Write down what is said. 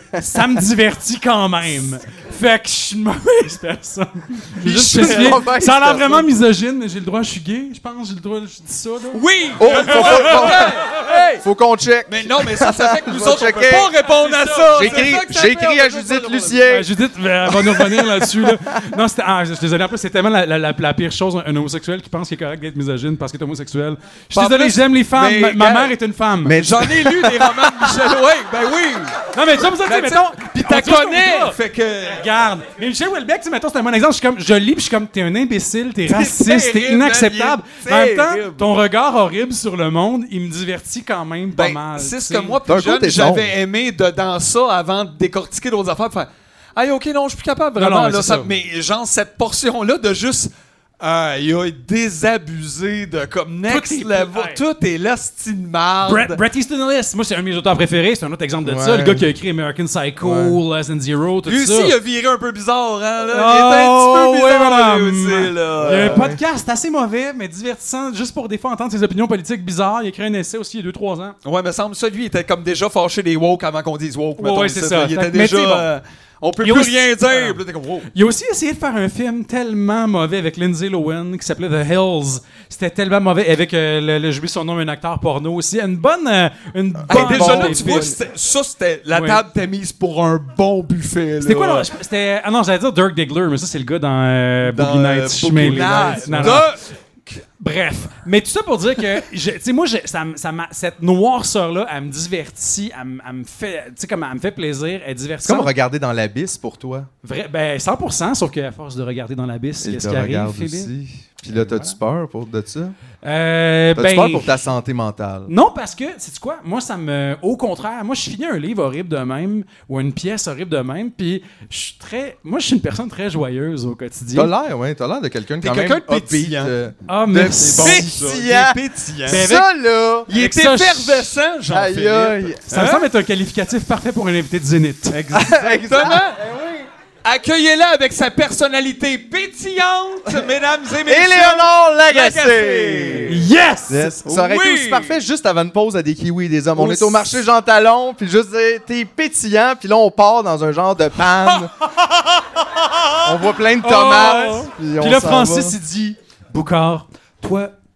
ça me divertit quand même. Fait que je suis une mauvaise personne. Juste Michel spécifier. mauvaise ça a l'air personne. vraiment misogyne, mais j'ai le droit, je suis gay, je pense, j'ai le droit, je dis ça. Là. Oui! Oh, faut, faut- faut- faut qu'on check. Mais non, mais ça, ça fait que nous Je vais autres, on peut checker. pas répondre à ça! C'est J'écris ça que ça fait, j'écris on à peut pas Judith répondre. Lucien. Euh, Judith euh, elle va nous revenir là-dessus. là. Non, c'était, ah, je suis désolé. En plus, c'est tellement la, la- la- la pire chose, un, un homosexuel qui pense qu'il est correct d'être misogyne parce qu'il est homosexuel. Je suis En désolé, plus, j'aime les femmes. mais Ma, ma quand- mère est une femme. Mais J'en ai lu des romans de Michel. Oui, ben oui! Non, mais tu sais, pour ça, tu sais, Ben, mettons. Pis on t'as dit qu'on connais! est gars. Fait que. Regarde. Mais Michel Houellebecq, tu sais, mettons, c'est un bon exemple. Je suis comme, je lis, puis je suis comme, t'es un imbécile, t'es raciste, terrible, t'es inacceptable. man, En il est même temps, terrible. ton regard horrible sur le monde, il me divertit quand même pas Ben, mal. C'est tu ce sais. que moi, D'un plus coup, jeune, t'es j'avais aimé de, dans ça avant de décortiquer d'autres affaires. Puis faire, Aïe, ok, non, je suis plus capable Non, vraiment. non, mais là, c'est ça- ça. mais genre, cette portion-là de juste. Aïe, aïe, désabusé de comme next est- level. ouais. Tout est l'hostie de marde. Brett, Brett Easton Ellis, moi c'est un de mes auteurs préférés, c'est un autre exemple de ça, Ouais. le gars qui a écrit American Psycho, Less Than Zero, tout Lui ça. aussi, il a viré un peu bizarre, hein, là. Oh, il était un petit peu ouais, bizarre, lui madame. aussi, là. Il y a un Euh, podcast assez mauvais, mais divertissant, juste pour des fois entendre ses opinions politiques bizarres. Il a écrit un essai aussi il y a 2-3 ans. Ouais, me semble ça, lui, il était comme déjà fâché des woke avant qu'on dise woke. Ouais, mettons, ouais, c'est ici, ça. là. Il était Mais déjà. t'sais, bon. euh, on peut Il y plus a aussi- Ah. rien dire. Puis là, t'es comme, wow. Il a aussi essayé de faire un film tellement mauvais avec Lindsay Lohan qui s'appelait The Hills. C'était tellement mauvais avec, euh, le, le- j'ai oublié son nom, un acteur porno aussi. Une bonne. euh, une bonne Hey, déjà là, bonne tu vois, film. c'était- ça, c'était. La Ouais. table t'es mise pour un bon buffet, là. C'était quoi, là? Je- C'était. Ah non, j'allais dire Dirk Diggler, mais ça, c'est le gars dans euh, Dans, Boogie Nights. euh, je suis mêlé. Boogie Nights. Non, non. De- Bref. Mais tout ça pour dire que, je- tu sais, moi, je- ça, m- ça m'a- cette noirceur-là, elle me divertit, elle, m- elle me fait, tu sais, comme elle me fait plaisir, elle est c'est comme divertissante. regarder dans l'abysse pour toi. Vrai, ben, 100%, sauf qu'à force de regarder dans l'abysse, Il qu'est-ce te qui arrive, regarde Philippe? aussi. Puis là, t'as-tu peur pour de ça? Euh, T'as-tu ben, peur pour ta santé mentale? Non, parce que, sais-tu quoi? Moi, ça me. Au contraire, moi, je finis un livre horrible de même ou une pièce horrible de même, puis je suis très. Moi, je suis une personne très joyeuse au T'as quotidien. l'air, ouais, t'as l'air de quelqu'un de T'es quand même quelqu'un de upbeat, pétillant. euh, Ah, de merci. bon, pétillant. pétillant. Ben, Ça, là! Il Avec est ça, je- effervescent, Aïe, Jean-Philippe. aïe! Ça me semble être un qualificatif parfait pour un invité de Zénith. Exactement. Accueillez-la avec sa personnalité pétillante, mesdames et messieurs. Éléonore Lagacé. Yes! Yes. Ça aurait Oui. été aussi parfait juste avant une pause à des kiwis et des hommes. On Aussi. est au marché Jean Talon, puis juste dire, t'es pétillant, puis là on part dans un genre de panne. on voit plein de tomates. Puis on Oh, Puis là, s'en Francis, va. il dit Boucard, toi,